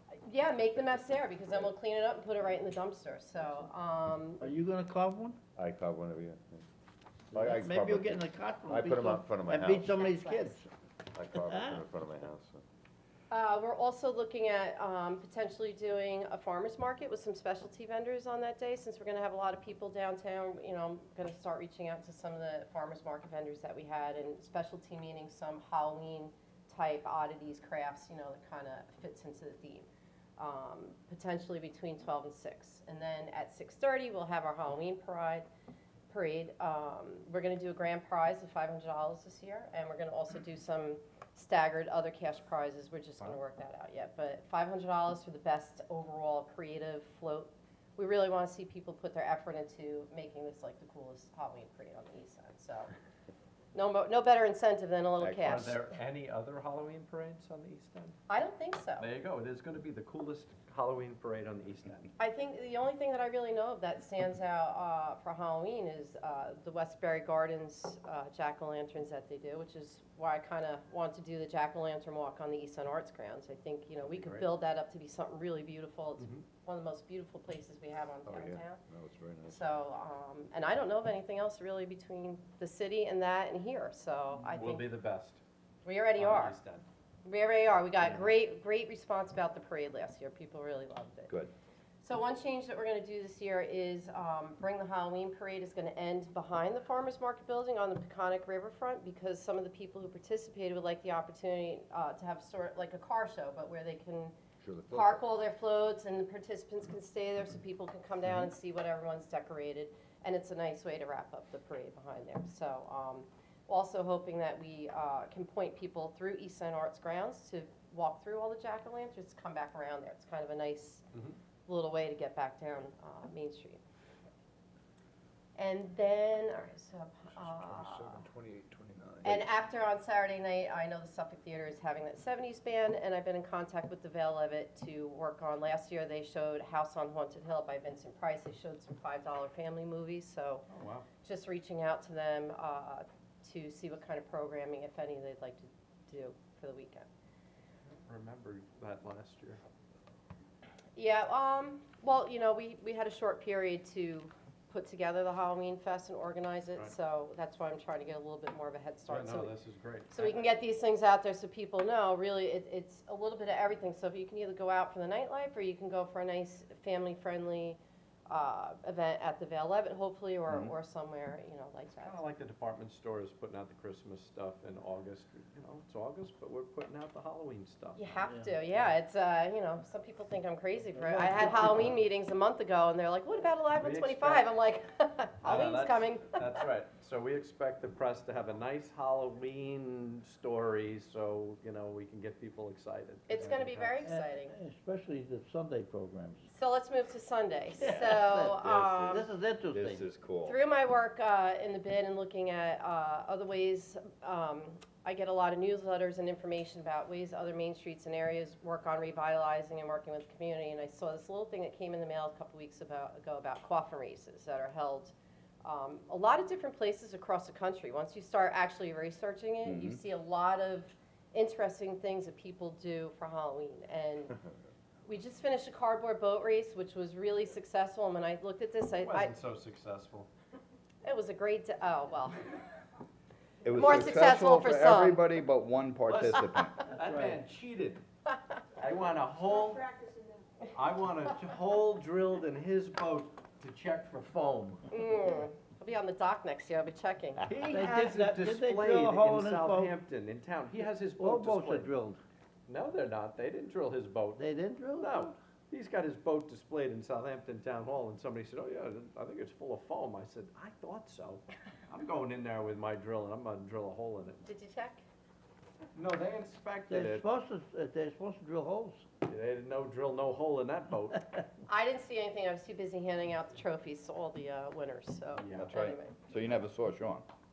Yeah, make the mess there, because then we'll clean it up and put it right in the dumpster, so, um, Are you gonna carve one? I carve one of you. I- I Maybe you'll probably- get in the cart and I beat put 'em some- out in front of my And beat house. some of these That's nice. kids. I carve it in front of my house, so. uh, we're also looking at, um, potentially doing a farmer's market with some specialty vendors on that day, since we're gonna have a lot of people downtown, you know, I'm gonna start reaching out to some of the farmer's market vendors that we had, and specialty meaning some Halloween type oddities, crafts, you know, that kind of fits into the theme. Um, potentially between twelve and six, and then at six thirty, we'll have our Halloween parade. Parade. Um, we're going to do a grand prize of five hundred dollars this year, and we're going to also do some staggered other cash prizes. We're just going to work that out yet, but five hundred dollars for the best overall creative float. We really want to see people put their effort into making this like the coolest Halloween parade on the east side. So, no, mo- no better incentive than a little Excellent. cash. Are there any other Halloween parades on the East End? I don't think so. There you go, it is gonna be the coolest Halloween parade on the East End. I think the only thing that I really know of that stands out uh, for Halloween is uh, the Westbury Gardens uh, jack o' lanterns that they do, which is why I kind of want to do the jack o' lantern walk on the East End Arts grounds. I think you know we could Great. build that up to be something really beautiful. It's Mhm. one of the most beautiful places we have on Oh, yeah. downtown. No, it's very nice. So, um, and I don't know of anything else really between the city and that and here. So I Will think be the best. we already on the are. East End. We already are. We got Yeah. great, great response about the parade last year. People really loved it. Good. So one change that we're gonna do this year is, um, Bring the Halloween Parade is gonna end behind the Farmers Market Building on the Peconic Riverfront because some of the people who participated would like the opportunity, uh, to have sort, like a car show, but where they can Sure, the park all their floats and the participants can stay there so people can come down and see what everyone's decorated. And it's a nice way to wrap up the parade behind there. So, um, also hoping that we, uh, can point people through East End Arts grounds to walk through all the jack-o'-lanterns, come back around there. It's kind of a nice Mhm. little way to get back down, uh, Main Street. And then, all right, so, uh, twenty-eight, twenty-nine. and after on Saturday night, I know the Suffolk Theater is having that seventies band, and I've been in contact with the Vale of It to work on, last year they showed House on Haunted Hill by Vincent Price, they showed some five dollar family movies, so Oh, wow. just reaching out to them, uh, to see what kind of programming, if any, they'd like to do for the weekend. Remember that last year. Yeah, um, well, you know, we, we had a short period to put together the Halloween fest and organize it, Right. so that's why I'm trying to get a little bit more of a head Right, start. So, no, this is great. so we can get these things out there so people know, really, it, it's a little bit of everything. So if you can either go out for the nightlife, or you can go for a nice family-friendly, uh, event at the Vale Levitt, hopefully, or, Mhm. or somewhere, you know, like that. Kinda like the department stores putting out the Christmas stuff in August, you know, it's August, but we're putting out the Halloween stuff. You have to, yeah, it's, uh, you know, some people think I'm crazy for it. I had Yeah. Halloween meetings a month ago, and they're like, what about Alive on We Twenty-five? expect- I'm like, Halloween's that's- coming. That's right, so we expect the press to have a nice Halloween story, so, you know, we can get people excited. It's gonna be very And- exciting. Eh, Especially the Sunday programs. So let's move to Sunday. Yeah. So, um, This is interesting. This is cool. Through my work uh, in the bid and looking at uh, other ways, um, I get a lot of newsletters and information about ways other main streets and areas work on revitalizing and working with the community. And I saw this little thing that came in the mail a couple weeks about, ago about coffin races that are held um, a lot of different places across the country. Once you start actually researching it, you see a lot of interesting things that people do for Halloween. And we just finished a cardboard boat race, which was really successful. And when I looked at this, I, It I wasn't so successful. it was a great, d- oh, well, It was More successful successful for for some. everybody but one participant. That right. man cheated. I want a hole, I want a j- hole drilled in his boat to check for foam. mm, I'll be on the dock next year, I'll be checking. Ah. He did has it that- did they displayed drill a hole in in his boat? Southampton, in town, he has his All boat boats are displayed. drilled. No, they're not, they didn't drill his boat. They didn't drill it? No, he's got his boat displayed in Southampton Town Hall, and somebody said, oh yeah, I think it's full of foam. I said, I thought so. I'm going in there with my drill and I'm gonna drill a hole in it. Did you check? No, they inspected They're it, supposed to, uh, they're supposed to drill holes. they didn't no drill, no hole in that boat. I didn't see anything, I was too busy handing out the trophies to all the uh, winners, so. Yeah. That's right. anyway. So you never saw Sean.